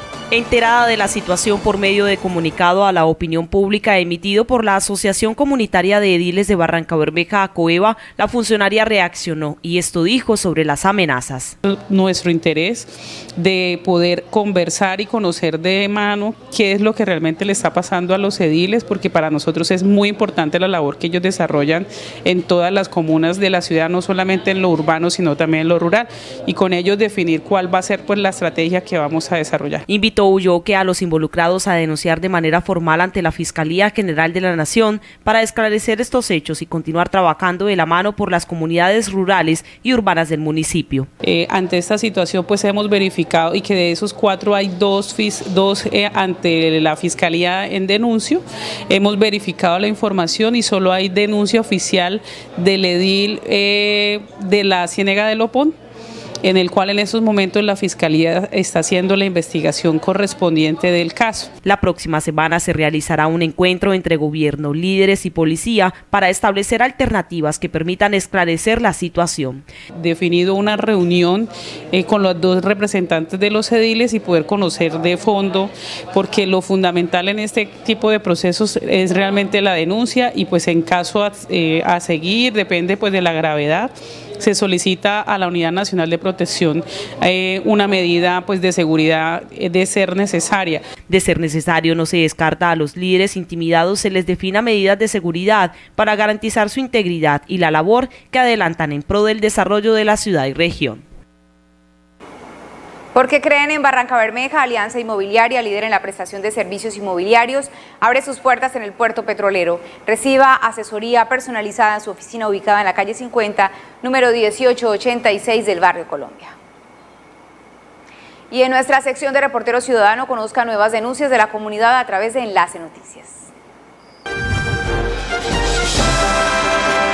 Enterada de la situación por medio de comunicado a la opinión pública emitido por la Asociación Comunitaria de Ediles de Barranca Bermeja, ACOEVA, la funcionaria reaccionó y esto dijo sobre las amenazas. Nuestro interés de poder conversar y conocer de mano qué es lo que realmente le está pasando a los ediles, porque para nosotros es muy importante la labor que ellos desarrollan en todas las comunas de la ciudad, no solamente en lo urbano, sino también en lo rural, y con ellos definir cuál va a ser pues, la estrategia que vamos a desarrollar Invitó Ulloque a los involucrados a denunciar de manera formal ante la Fiscalía General de la Nación para esclarecer estos hechos y continuar trabajando de la mano por las comunidades rurales y urbanas del municipio. Eh, ante esta situación pues hemos verificado y que de esos cuatro hay dos, dos eh, ante la Fiscalía en denuncio. Hemos verificado la información y solo hay denuncia oficial del edil eh, de la Ciénega de Lopón en el cual en estos momentos la Fiscalía está haciendo la investigación correspondiente del caso. La próxima semana se realizará un encuentro entre gobierno, líderes y policía para establecer alternativas que permitan esclarecer la situación. Definido una reunión eh, con los dos representantes de los ediles y poder conocer de fondo, porque lo fundamental en este tipo de procesos es realmente la denuncia y pues en caso a, eh, a seguir, depende pues de la gravedad, se solicita a la Unidad Nacional de Protección eh, una medida pues, de seguridad eh, de ser necesaria. De ser necesario, no se descarta a los líderes intimidados, se les defina medidas de seguridad para garantizar su integridad y la labor que adelantan en pro del desarrollo de la ciudad y región. Porque creen en Barranca Bermeja, Alianza Inmobiliaria, líder en la prestación de servicios inmobiliarios, abre sus puertas en el puerto petrolero. Reciba asesoría personalizada en su oficina ubicada en la calle 50, número 1886 del barrio Colombia. Y en nuestra sección de Reportero Ciudadano conozca nuevas denuncias de la comunidad a través de Enlace Noticias.